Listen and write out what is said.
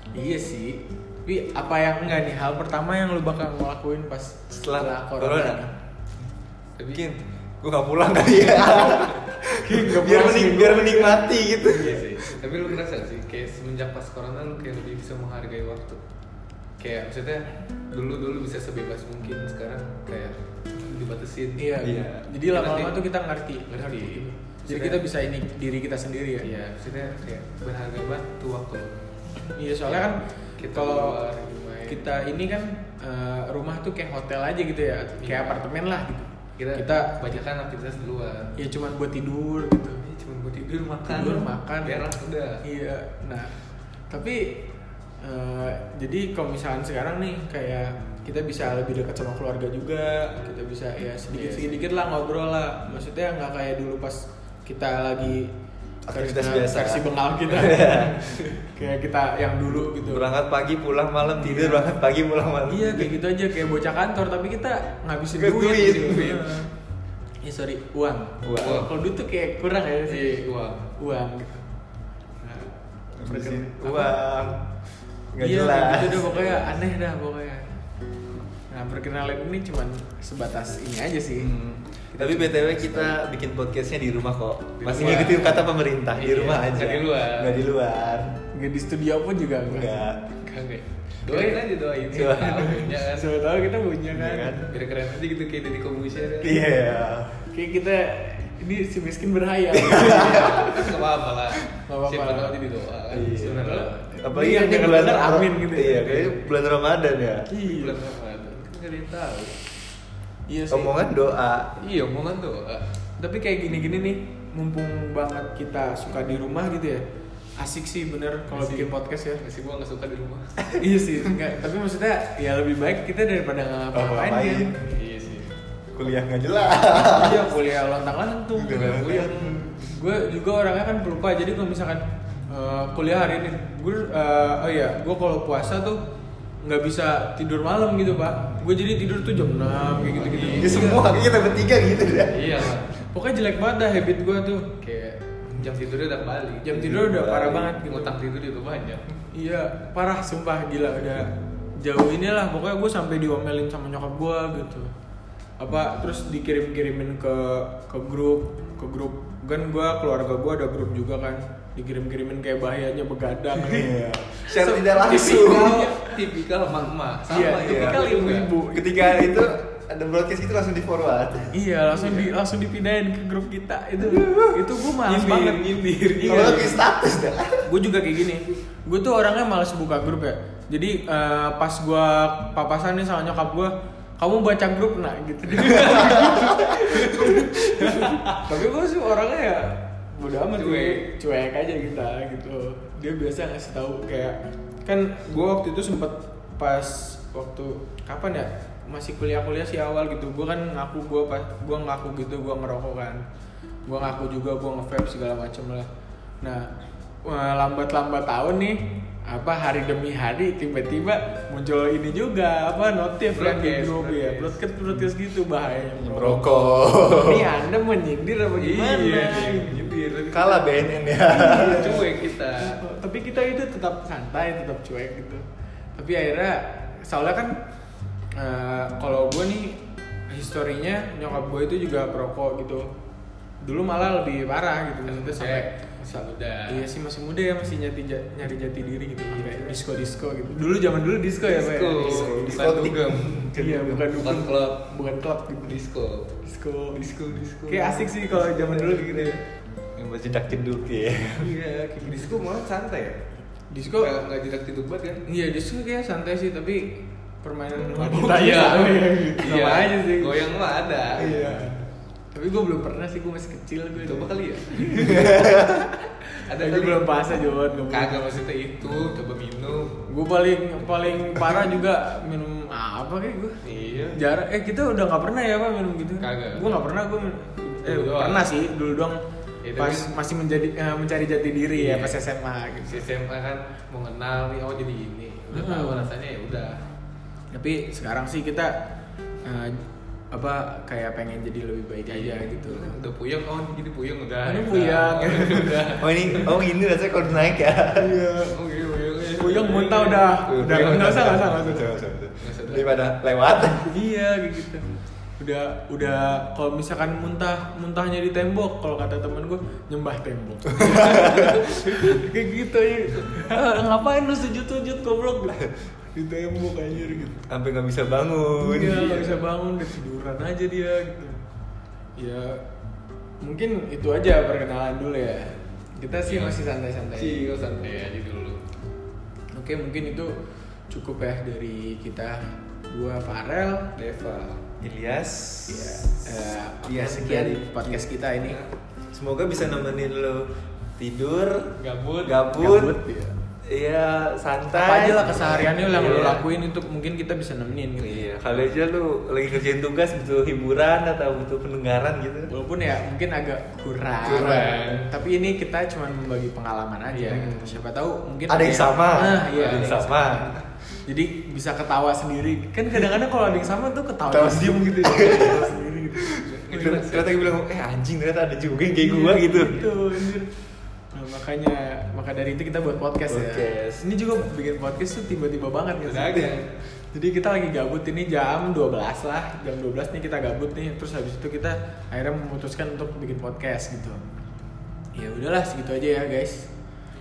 Iya sih. Tapi apa yang enggak nih? Hal pertama yang lu bakal ngelakuin pas Setelah corona. nih? Tapi Mungkin gue nggak pulang kali ya. Nggak Iya. biar, pulang menik- seminggu. biar menikmati gitu. Iya sih. Tapi lu ngerasa sih kayak semenjak pas corona lu kayak lebih bisa menghargai waktu. Kayak maksudnya dulu dulu bisa sebebas mungkin sekarang kayak dibatasin. Iya. Iya. Jadi Iya, lama-lama nanti- tuh kita ngerti, Ngerti. gitu. Jadi kita bisa ini diri kita sendiri ya. Iya, maksudnya kayak berharga banget tuh waktu. Iya, soalnya kan Kita kalau keluar, main. kita ini kan eh, rumah tuh kayak hotel aja gitu ya, kayak Iya. apartemen lah gitu. Kita, kita banyak kan aktivitas di luar. ya cuman buat tidur gitu. Ini cuma buat tidur makan. Tidur, makan. Berak udah. Iya. Nah, tapi eh, jadi kalau misalnya sekarang nih kayak kita bisa lebih dekat sama keluarga juga, kita bisa ya Iya, sedikit sedikit lah ngobrol lah. Maksudnya nggak kayak dulu pas kita lagi Aktivitas versi- biasa. versi bengal kita. kayak kita yang dulu gitu. Berangkat pagi pulang malam tidur, berangkat pagi pulang malam. Iya kayak gitu aja kayak bocah kantor tapi kita ngabisin Nggak duit. duit. gitu. Ya sorry, uang. Uang. Kalau duit tuh kayak kurang ya Iya, sih. uang. Uang gitu. Nah, Ngabisin apa? uang. Nggak iya, jelas. kayak gitu udah pokoknya aneh dah pokoknya. Nah, perkenalan ini cuman sebatas ini aja sih. Hmm. Tapi btw kita bikin podcastnya di rumah kok. Di Masih rumah. ngikutin kata pemerintah di Iya, rumah aja. nggak di luar. Nggak di luar. Nggak di studio pun juga enggak. Nggak. Kagak. Doain aja doain. Iya. Doain. Tahu punya kan. Ya, Siapa tahu kita punya kan. Iya kan? Biar keren aja gitu kayak dari Komusia kan. Iya. Kayak kita ini si miskin berhayal. Gak apa-apa lah. Nggak apa-apa. Siapa tahu jadi doa kan. Iya. Sebenarnya lah. Apalagi Iya, ini jangan bulan bener, amin gitu. ya. Iya, kayaknya bulan Ramadan ya. Iya. Bulan Ramadan. Kan gak ada yang tahu. Iya sih. Omongan doa. Iya, omongan doa. Tapi kayak gini-gini nih, mumpung banget kita suka di rumah gitu ya. Asik sih bener kalau Asik. bikin podcast ya. Masih gua gak suka di rumah. iya sih, enggak. Tapi maksudnya ya lebih baik kita daripada nggak ngapa-ngapain ngapain. kan. Iya sih. Kuliah nggak jelas. Iya kuliah lontang-lantung Kuliah kuliah kuliah. lontang. Gue juga orangnya kan pelupa jadi kalau misalkan eh, kuliah hari ini, gue eh, oh iya gue kalau puasa tuh nggak bisa tidur malam gitu pak. Gue jadi tidur tuh jam 6 kayak gitu-gitu. Ya semua kayaknya kita bertiga gitu dah. Iya lah. Pokoknya jelek banget dah habit gue tuh. Kayak jam tidurnya udah balik. Jam tidur Iya. udah parah banget gitu. Ngutang tidur juga banyak. Iya parah sumpah gila udah jauh inilah pokoknya gue sampai diomelin sama nyokap gue gitu apa terus dikirim kirimin ke ke grup ke grup kan gue keluarga gue ada grup juga kan dikirim kirimin kayak bahayanya begadang Iya. So, Secara tidak langsung. Tipikal, tipikal emak-emak. Sama, Iya, iya. tipikal ibu-ibu. Ketika itu ada broadcast itu langsung di forward. iya langsung di langsung dipindahin ke grup kita itu itu gue males Nyindir, banget nyindir. Iya. Iya. Kalau lagi status dah. gue juga kayak gini gue tuh orangnya males buka grup ya jadi eh, pas gue papasan nih sama nyokap gue kamu baca grup nak gitu tapi gue sih orangnya ya bodo amat Cuek. cuek cuek aja kita gitu dia biasa ngasih tahu kayak kan gue waktu itu sempet pas waktu kapan ya masih kuliah-kuliah sih awal gitu gue kan ngaku gue pas gue ngaku gitu gue ngerokok kan gue ngaku juga gue ngevape segala macem lah nah wah, lambat-lambat tahun nih apa hari demi hari tiba-tiba muncul ini juga apa notif yang di Broadcast, grup ya broadcast. broadcast broadcast gitu bahaya merokok ini anda menyindir apa gimana Iya, nyindir. kalah BNN ya Iya, cuek kita. tapi kita itu tetap santai tetap cuek gitu tapi akhirnya soalnya kan eh, kalau gue nih historinya nyokap gue itu juga perokok gitu dulu malah lebih parah gitu maksudnya sampai Masih muda. Iya sih masih muda ya masih nyati ja- nyari jati diri gitu kayak disco disco gitu dulu zaman dulu disco ya Pak, ya? Disco. Bukan Diskotik. dugem. iya bukan Bukan dukun. klub. bukan klub gitu Disco. disco Disco, disco. kayak asik sih kalau zaman dulu gitu ya yang buat jedak jeduk ya Iya, kayak disco malah santai ya. gitu. disco Nggak nggak jedak tidur banget kan? Iya justru kayak santai sih tapi permainan Wanita iya. ya. iya aja sih. Goyang mah ada. Iya. Tapi gue belum pernah sih gue masih kecil gue. Coba kali ya. Ada gue belum bahasa Jawa gue. Kagak maksudnya itu, coba minum. Gue paling paling parah juga minum apa kayak gue. Iya. Jarak eh kita udah nggak pernah ya pak minum gitu. Kagak. Gue nggak pernah gue min- eh Dulu doang. pernah sih dulu doang. Ya, tapi- pas masih menjadi eh, mencari jati diri Iya. ya pas SMA gitu. Si SMA kan mau kenal nih, oh jadi gini. Udah Mm. tahu rasanya ya udah. Tapi sekarang sih kita eh, apa kayak pengen jadi lebih baik aja gitu. Ya, Udah puyeng, oh jadi puyeng udah. Ini Ya, puyeng. udah. udah. oh ini oh ini rasanya kalau naik ya Iya. Oh iya, puyeng. iya. Puyeng muntah udah. Udah nggak usah nggak usah nggak usah. daripada lewat Iya kayak gitu. Udah udah kalau misalkan muntah muntahnya di tembok kalau kata temen gue nyembah tembok. kayak gitu ya. Ah, Ngapain lu sujud-sujud goblok lah. Di tembok anjir gitu. sampai nggak bisa bangun Iya nggak bisa bangun udah tiduran aja dia gitu. Ya mungkin itu aja perkenalan dulu ya. Kita sih Iya. masih santai-santai. Chill santai aja dulu. Oke mungkin itu cukup ya dari kita gua Farel Deva. Ilyas Ya, eh, ya sekian sekian podcast kita ini. semoga bisa nemenin lo tidur Gabut. gabut Gabut, ya. iya santai Apa aja lah kesehariannya yang lo Iya. lakuin itu mungkin kita bisa nemenin gitu. Iya, kali aja lu lagi kerjain tugas butuh hiburan atau butuh pendengaran gitu. Walaupun ya mungkin agak kurang. Kurang. Tapi ini kita cuma membagi pengalaman aja. gitu. Iya. Siapa tahu mungkin Ada yang sama. Nah, iya, ada yang sama. Jadi bisa ketawa sendiri. Kan kadang-kadang kalau ada yang sama tuh ketawa Ketawa diem gitu. Ketawa sendiri gitu. Ternyata ternyata gue bilang, eh anjing ternyata ada juga yang kayak gua gitu. Gitu, anjir. Nah, makanya maka dari itu kita buat podcast, Podcast. ya. Ini juga bikin podcast tuh tiba-tiba banget ya. Dagang. Jadi kita lagi gabut ini jam 12 lah, jam 12 nih kita gabut nih, terus habis itu kita akhirnya memutuskan untuk bikin podcast gitu. Ya udahlah segitu aja ya guys.